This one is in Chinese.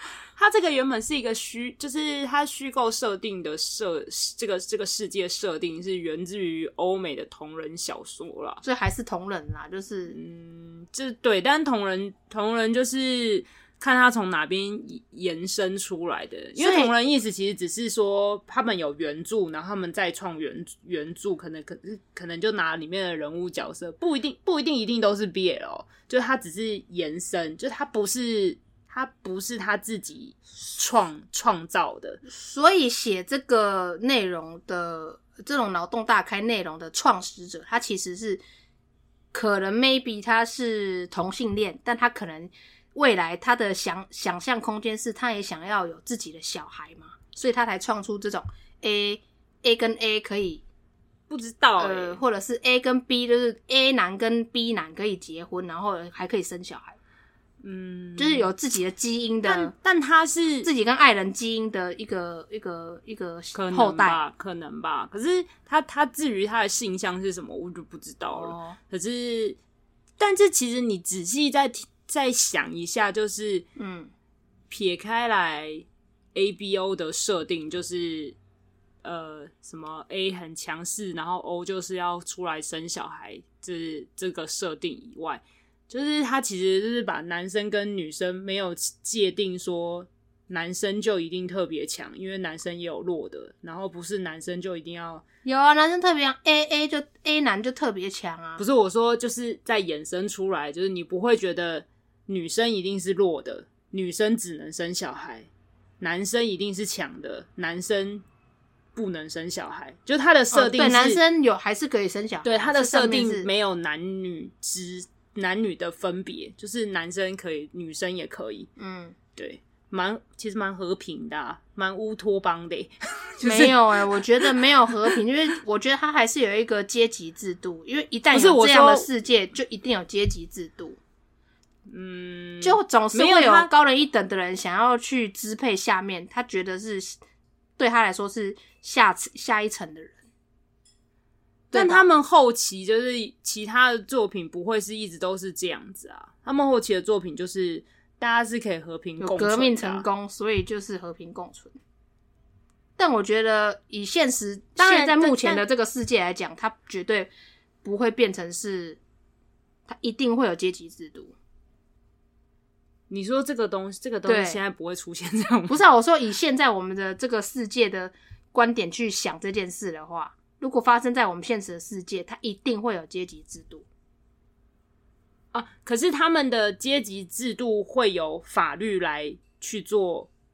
它这个原本是一个虚，就是它虚构设定的设这个这个世界设定是源自于欧美的同人小说啦。所以还是同人啦，就是嗯，就是对，但同人同人就是看他从哪边延伸出来的，因为所以同人意思其实只是说他们有原著，然后他们再创原原著，可能可可能就拿里面的人物角色，不一定不一定一定都是 BL，就是他只是延伸，就是他不是他不是他自己创创造的，所以写这个内容的呃这种脑洞大开内容的创始者，他其实是可能 maybe 他是同性恋，但他可能未来他的想想象空间是他也想要有自己的小孩嘛，所以他才创出这种 A A 跟 A 可以不知道、欸呃，或者是 A 跟 B 就是 A 男跟 B 男可以结婚，然后还可以生小孩，嗯，就是有自己的基因的但但他是自己跟爱人基因的一个一个一个可能后代。吧，可能吧。可是他他至于他的性向是什么，我就不知道了。哦，可是，但是其实你仔细再听再想一下，就是嗯，撇开来 A B O 的设定，就是呃什么 A 很强势，然后 O 就是要出来生小孩，这这个设定以外，就是他其实就是把男生跟女生没有界定说。男生就一定特别强，因为男生也有弱的，然后不是男生就一定要有啊，男生特别强，A A 就 A 男就特别强啊不。是我说，就是在衍生出来，就是你不会觉得女生一定是弱的，女生只能生小孩，男生一定是强的，男生不能生小孩。就他的设定哦是、对男生有还是可以生小孩，对他的这设上面是定没有男女之男女的分别，就是男生可以，女生也可以，嗯、对，蛮其实蛮和平的、啊，蛮乌托邦的欸、就是没有哎、我觉得没有和平，因 为我觉得他还是有一个阶级制度，因为一旦不是有我这样的说世界，就一定有阶级制度，嗯，就总是没有会有他高人一等的人想要去支配下面，他觉得是对他来说是下下一层的人。但对吧他们后期就是其他的作品不会是一直都是这样子啊，他们后期的作品就是大家是可以和平有共革命存的啊成，功，所以就是和平共存。但我觉得以现实，当然现在目前但的这个世界来讲，它绝对不会变成是，它一定会有阶级制度。你说这个东西，这个东西对现在不会出现这样吗？不是啊，我说以现在我们的这个世界的观点去想这件事的话，如果发生在我们现实的世界，它一定会有阶级制度。啊，可是他们的阶级制度会有法律来去做，